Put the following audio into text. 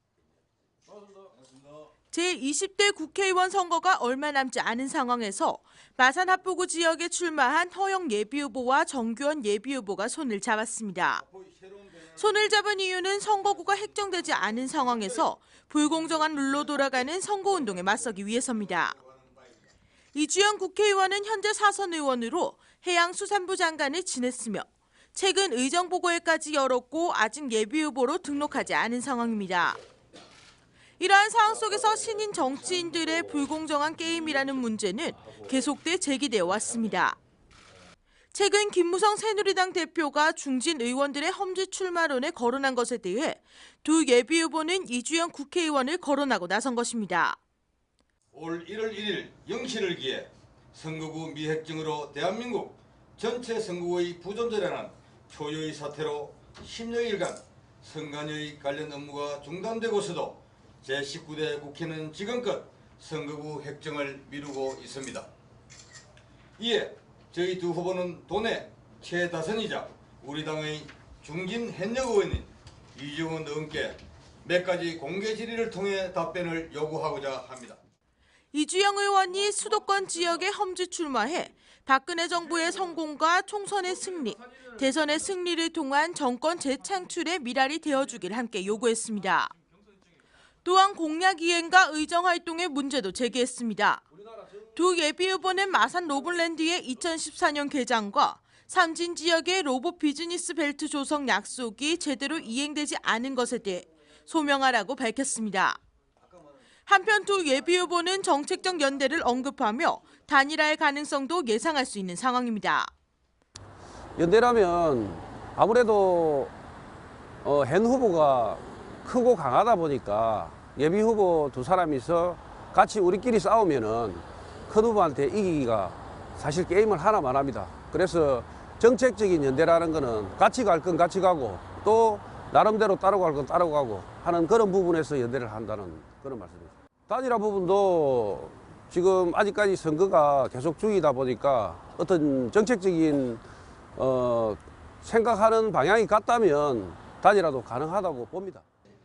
제20대 국회의원 선거가 얼마 남지 않은 상황에서 마산 합포구 지역에 출마한 허영 예비후보와 정규원 예비후보가 손을 잡았습니다. 손을 잡은 이유는 선거구가 획정되지 않은 상황에서 불공정한 룰로 돌아가는 선거운동에 맞서기 위해서입니다. 이주영 국회의원은 현재 사선 의원으로 해양수산부 장관을 지냈으며 최근 의정보고회까지 열었고 아직 예비후보로 등록하지 않은 상황입니다. 이러한 상황 속에서 신인 정치인들의 불공정한 게임이라는 문제는 계속돼 제기되어 왔습니다. 최근 김무성 새누리당 대표가 중진 의원들의 험지 출마론에 거론한 것에 대해 두 예비 후보는 이주영 국회의원을 거론하고 나선 것입니다. 올 1월 1일 0시를 기해 선거구 미획정으로 대한민국 전체 선거구의 부존재라는 초유의 사태로 10여일간 선관위 관련 업무가 중단되고서도 제19대 국회는 지금껏 선거구 획정을 미루고 있습니다. 이에 저희 두 후보는 도내 최다선이자 우리 당의 중진 현역 의원인 이정원 의원께 몇 가지 공개 질의를 통해 답변을 요구하고자 합니다. 이주영 의원이 수도권 지역에 험지 출마해 박근혜 정부의 성공과 총선의 승리, 대선의 승리를 통한 정권 재창출의 미랄이 되어주길 함께 요구했습니다. 또한 공약 이행과 의정 활동의 문제도 제기했습니다. 두 예비 후보는 마산 로블랜드의 2014년 개장과 삼진 지역의 로봇 비즈니스 벨트 조성 약속이 제대로 이행되지 않은 것에 대해 소명하라고 밝혔습니다. 한편 두 예비 후보는 정책적 연대를 언급하며 단일화의 가능성도 예상할 수 있는 상황입니다. 연대라면 아무래도 어, 현 후보가 크고 강하다 보니까 예비 후보 두 사람이서 같이 우리끼리 싸우면은 큰 후보한테 이기기가 사실 게임을 하나만 합니다. 그래서 정책적인 연대라는 거는 같이 갈 건 같이 가고 또 나름대로 따르고 갈건 따르고 가고 하는 그런 부분에서 연대를 한다는 그런 말씀입니다. 단일화 부분도 지금 아직까지 선거가 계속 중이다 보니까 어떤 정책적인 어, 생각하는 방향이 같다면 단일화도 가능하다고 봅니다.